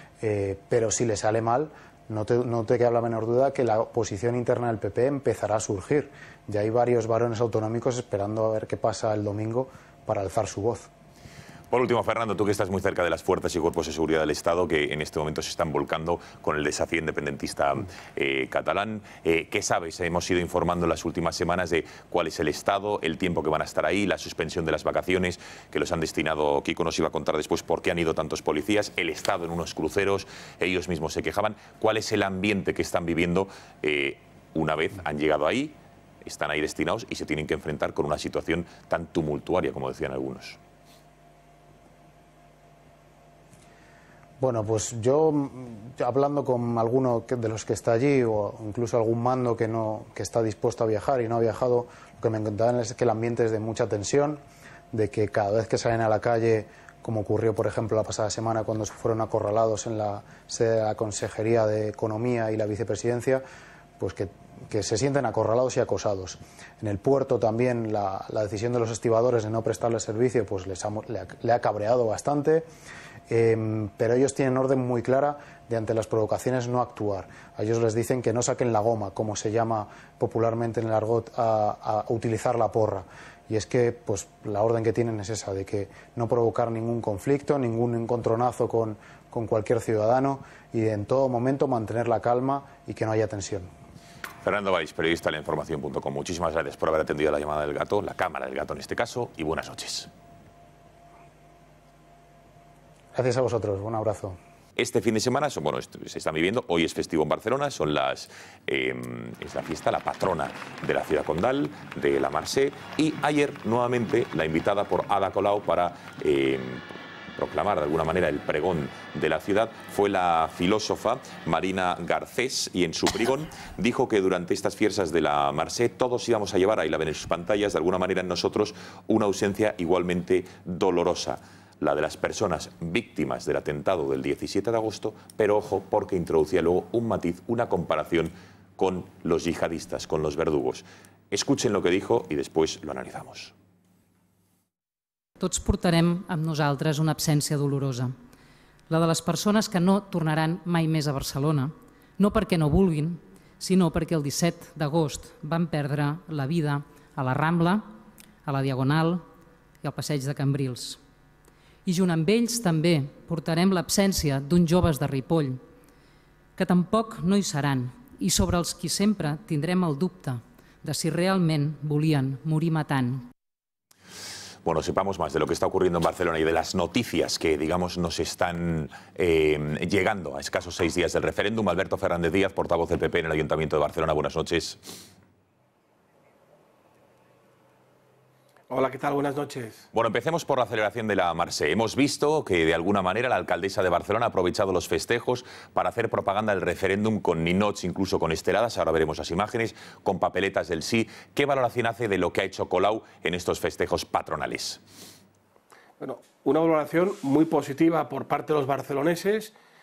Eh, pero si le sale mal, no te, no te queda la menor duda que la oposición interna del PP empezará a surgir. Ya hay varios varones autonómicos esperando a ver qué pasa el domingo para alzar su voz. Por último, Fernando, tú que estás muy cerca de las fuerzas y cuerpos de seguridad del Estado que en este momento se están volcando con el desafío independentista eh, catalán, eh, ¿qué sabes? Hemos ido informando en las últimas semanas de cuál es el estado, el tiempo que van a estar ahí, la suspensión de las vacaciones que los han destinado, Kiko nos iba a contar después por qué han ido tantos policías, el estado en unos cruceros, ellos mismos se quejaban, cuál es el ambiente que están viviendo eh, una vez han llegado ahí, están ahí destinados y se tienen que enfrentar con una situación tan tumultuaria como decían algunos. Bueno, pues yo mm, hablando con alguno de los que está allí o incluso algún mando que no que está dispuesto a viajar y no ha viajado, lo que me encontraban es que el ambiente es de mucha tensión, de que cada vez que salen a la calle, como ocurrió por ejemplo la pasada semana cuando se fueron acorralados en la sede de la Consejería de Economía y la Vicepresidencia, pues que, se sienten acorralados y acosados. En el puerto también la, decisión de los estibadores de no prestarle servicio pues les le ha cabreado bastante. Em, pero ellos tienen orden muy clara de ante las provocaciones no actuar. A ellos les dicen que no saquen la goma, como se llama popularmente en el argot, a, utilizar la porra. Y es que pues, la orden que tienen es esa, de que no provocar ningún conflicto, ningún encontronazo con, con cualquier ciudadano y en todo momento mantener la calma y que no haya tensión. Fernando Valls, periodista de la información.com. Muchísimas gracias por haber atendido la llamada del gato, la cámara del gato en este caso, y buenas noches. Gracias a vosotros, un abrazo. Este fin de semana, bueno, se está viviendo, hoy es festivo en Barcelona, son las, em, es la fiesta, la patrona de la ciudad condal, de la Marse, y ayer nuevamente la invitada por Ada Colau para em, proclamar de alguna manera el pregón de la ciudad fue la filósofa Marina Garcés y en su pregón dijo que durante estas fiestas de la Marse todos íbamos a llevar, ahí la ven en sus pantallas, de alguna manera en nosotros una ausencia igualmente dolorosa la de las personas víctimas del atentado del 17 de agosto, pero ojo, porque introducía luego un matiz, una comparación con los yihadistas, con los verdugos. Escuchen lo que dijo y después lo analizamos. Tots portarem amb nosaltres una absència dolorosa, la de les persones que no tornaran mai més a Barcelona, no perquè no vulguin, sinó perquè el 17 d'agost van perdre la vida a la Rambla, a la Diagonal i al passeig de Cambrils i junt amb ells també portarem l'absència d'uns joves de Ripoll, que tampoc no hi seran i sobre els qui sempre tindrem el dubte de si realment volien morir matant. bueno, sepamos más de lo que está ocurriendo en Barcelona y de las noticias que, digamos, nos están eh, llegando a escasos seis días del referéndum. Alberto Fernández Díaz, portavoz del PP en el Ayuntamiento de Barcelona. Buenas noches. Hola, ¿qué tal? Buenas noches. Bueno, empecemos por la celebración de la Marse. Hemos visto que de alguna manera la alcaldesa de Barcelona ha aprovechado los festejos para hacer propaganda del referéndum con ninots, incluso con esteladas. Ahora veremos las imágenes, con papeletas del sí. ¿Qué valoración hace de lo que ha hecho Colau en estos festejos patronales? Bueno, una valoración muy positiva por parte de los barceloneses